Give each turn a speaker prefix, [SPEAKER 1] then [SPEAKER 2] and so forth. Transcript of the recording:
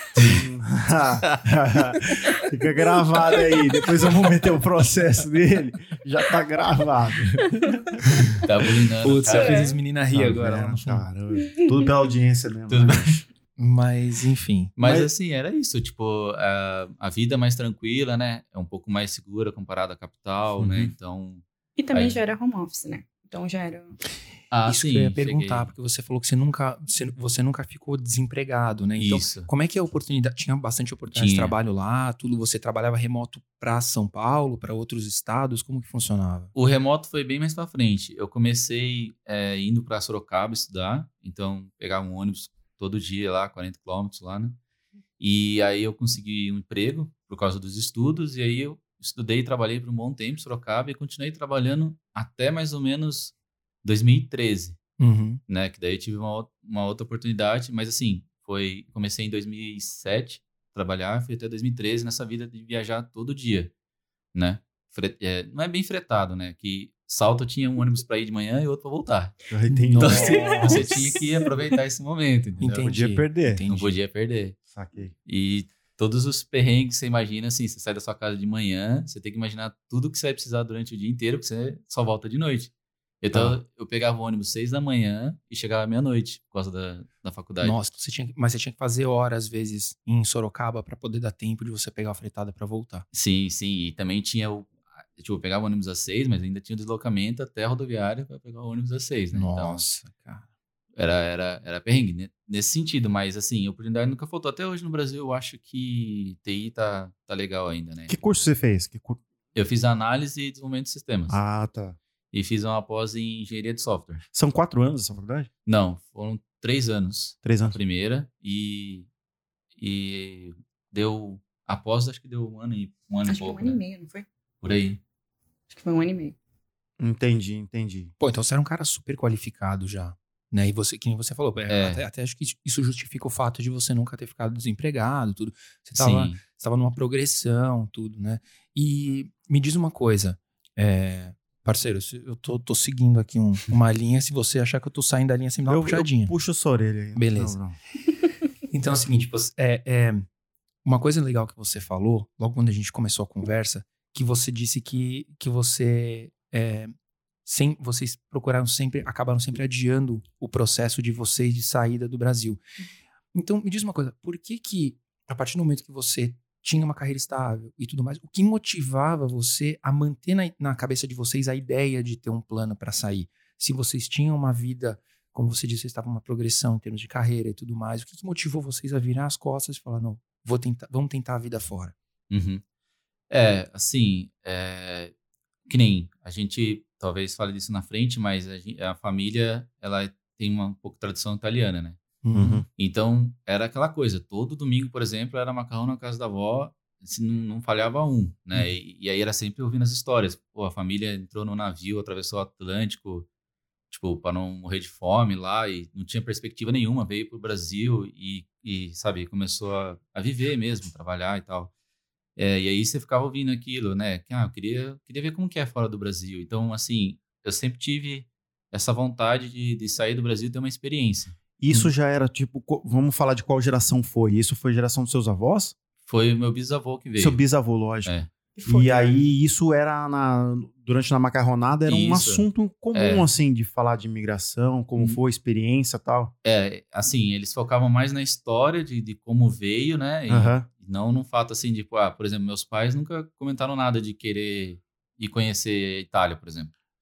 [SPEAKER 1] Fica gravado aí. Depois eu vou meter o processo dele. Já tá gravado.
[SPEAKER 2] Tá bulinando,
[SPEAKER 3] É. Putz, eu
[SPEAKER 2] cara.
[SPEAKER 3] fiz as meninas rir
[SPEAKER 1] Tá
[SPEAKER 3] agora. lá
[SPEAKER 1] vendo,
[SPEAKER 3] no fundo.
[SPEAKER 1] cara. Tudo pela audiência mesmo.
[SPEAKER 2] Tudo
[SPEAKER 1] né?
[SPEAKER 3] Mas, enfim.
[SPEAKER 2] Mas,
[SPEAKER 1] Mas-
[SPEAKER 2] assim, era isso. Tipo, a, a vida é mais tranquila, né? É um pouco mais segura comparada à capital, né?
[SPEAKER 3] Uhum.
[SPEAKER 2] Então.
[SPEAKER 4] E também
[SPEAKER 2] Aí.
[SPEAKER 4] já era home office, né? Então já era.
[SPEAKER 2] Ah,
[SPEAKER 3] isso
[SPEAKER 2] sim,
[SPEAKER 3] que eu ia
[SPEAKER 2] cheguei.
[SPEAKER 3] perguntar, porque você falou que você nunca, você, você nunca ficou desempregado, né? Então,
[SPEAKER 2] isso.
[SPEAKER 3] Como é que é a oportunidade? Tinha bastante oportunidade de
[SPEAKER 2] Tinha.
[SPEAKER 3] trabalho lá, tudo. Você trabalhava remoto para São Paulo, para outros estados? Como que funcionava?
[SPEAKER 2] O remoto foi bem mais pra frente. Eu comecei é, indo pra Sorocaba estudar, então pegava um ônibus todo dia lá, 40 quilômetros lá, né? E aí eu consegui um emprego por causa dos estudos, e aí eu estudei e trabalhei por um bom tempo em Sorocaba e continuei trabalhando até mais ou menos 2013, né? Que daí eu tive uma, ou- uma outra oportunidade, mas assim, foi comecei em 2007 a trabalhar, fui até 2013 nessa vida de viajar todo dia, né? Fre- é, não é bem fretado, né? Que Salto tinha um ônibus para ir de manhã e outro para voltar.
[SPEAKER 1] Eu entendi.
[SPEAKER 3] Então,
[SPEAKER 2] Você,
[SPEAKER 3] Nossa.
[SPEAKER 2] você tinha que aproveitar esse momento, entendeu?
[SPEAKER 1] Não
[SPEAKER 3] Entendi.
[SPEAKER 1] podia perder.
[SPEAKER 3] Entendi.
[SPEAKER 2] Não podia perder.
[SPEAKER 1] Saquei.
[SPEAKER 2] E todos os perrengues que você imagina, assim, você sai da sua casa de manhã, você tem que imaginar tudo que você vai precisar durante o dia inteiro, porque você só volta de noite. Então, eu pegava o ônibus seis da manhã e chegava meia-noite, por causa da, da faculdade.
[SPEAKER 3] Nossa, você tinha, que- mas você tinha que fazer horas, às vezes, em Sorocaba para poder dar tempo de você pegar a fretada para voltar.
[SPEAKER 2] Sim, sim. E também tinha o. Tipo, eu pegava o ônibus às seis, mas ainda tinha o deslocamento até a rodoviária para pegar o ônibus às seis, né?
[SPEAKER 3] Nossa, cara.
[SPEAKER 2] Então, era, era, era perrengue né? nesse sentido, mas assim, a oportunidade nunca faltou. Até hoje no Brasil, eu acho que TI tá, tá legal ainda, né?
[SPEAKER 1] Que curso você fez? Que cur...
[SPEAKER 2] Eu fiz análise e desenvolvimento de sistemas.
[SPEAKER 1] Ah, tá.
[SPEAKER 2] E fiz uma pós em engenharia de software.
[SPEAKER 1] São quatro anos essa faculdade?
[SPEAKER 2] Não, foram três anos
[SPEAKER 1] Três
[SPEAKER 2] a
[SPEAKER 1] anos.
[SPEAKER 2] primeira. E. E. Deu. A pós, acho que deu um ano e, um ano
[SPEAKER 4] Acho
[SPEAKER 2] e
[SPEAKER 4] que um
[SPEAKER 2] pouco.
[SPEAKER 4] ano e
[SPEAKER 2] né?
[SPEAKER 4] meio, não foi?
[SPEAKER 2] Por aí.
[SPEAKER 4] Acho que foi um ano e meio.
[SPEAKER 1] Entendi, entendi.
[SPEAKER 3] Pô, então você era um cara super qualificado já. Né? E você, que nem você falou,
[SPEAKER 2] É.
[SPEAKER 3] até, até acho que isso justifica o fato de você nunca ter ficado desempregado, tudo. Você tava,
[SPEAKER 2] Sim.
[SPEAKER 3] estava numa progressão, tudo, né? E me diz uma coisa, é, parceiro, se- eu tô, tô seguindo aqui um- uma linha, se você achar que eu tô saindo da linha, você me dá uma puxadinha.
[SPEAKER 1] puxo sua orelha aí.
[SPEAKER 3] Beleza.
[SPEAKER 1] Não, não.
[SPEAKER 3] Então é o seguinte, você- é, é, uma coisa legal que você falou, logo quando a gente começou a conversa, que você disse que, que você... é, sem, vocês procuraram sempre, acabaram sempre adiando o processo de vocês de saída do Brasil. Então, me diz uma coisa, por que que, a partir do momento que você tinha uma carreira estável e tudo mais, o que motivava você a manter na, na cabeça de vocês a ideia de ter um plano para sair? Se vocês tinham uma vida, como você disse, vocês estavam uma progressão em termos de carreira e tudo mais, o que, que motivou vocês a virar as costas e falar, não, vou tentar, vamos tentar a vida fora?
[SPEAKER 2] Uhum. É, assim, é, que nem a gente talvez fale disso na frente, mas a, gen- a família ela tem uma um pouco de tradição italiana, né?
[SPEAKER 1] Uhum.
[SPEAKER 2] Então era aquela coisa, todo domingo, por exemplo, era macarrão na casa da avó, se não, não falhava um, né? E, e aí era sempre ouvindo as histórias. Pô, a família entrou no navio, atravessou o Atlântico, tipo, para não morrer de fome lá e não tinha perspectiva nenhuma, veio pro Brasil e, e sabe, começou a, a viver mesmo, trabalhar e tal. É, e aí você ficava ouvindo aquilo, né? Que, ah, eu queria, queria ver como que é fora do Brasil. Então, assim, eu sempre tive essa vontade de, de sair do Brasil e ter uma experiência.
[SPEAKER 1] Isso
[SPEAKER 2] Uhum.
[SPEAKER 1] já era tipo, co- vamos falar de qual geração foi. Isso foi geração dos seus avós?
[SPEAKER 2] Foi o meu bisavô que veio.
[SPEAKER 1] Seu bisavô, lógico.
[SPEAKER 2] É.
[SPEAKER 4] Foi.
[SPEAKER 1] E aí isso era na durante na macarronada era um
[SPEAKER 2] Isso.
[SPEAKER 1] assunto comum
[SPEAKER 2] É.
[SPEAKER 1] assim de falar de imigração, como
[SPEAKER 2] Hum.
[SPEAKER 1] foi a experiência, e tal.
[SPEAKER 2] É, assim, eles focavam mais na história de, de como veio, né? E
[SPEAKER 1] Aham.
[SPEAKER 2] não num fato assim, tipo, ah, por exemplo, meus pais nunca comentaram nada de querer ir conhecer a Itália, por exemplo.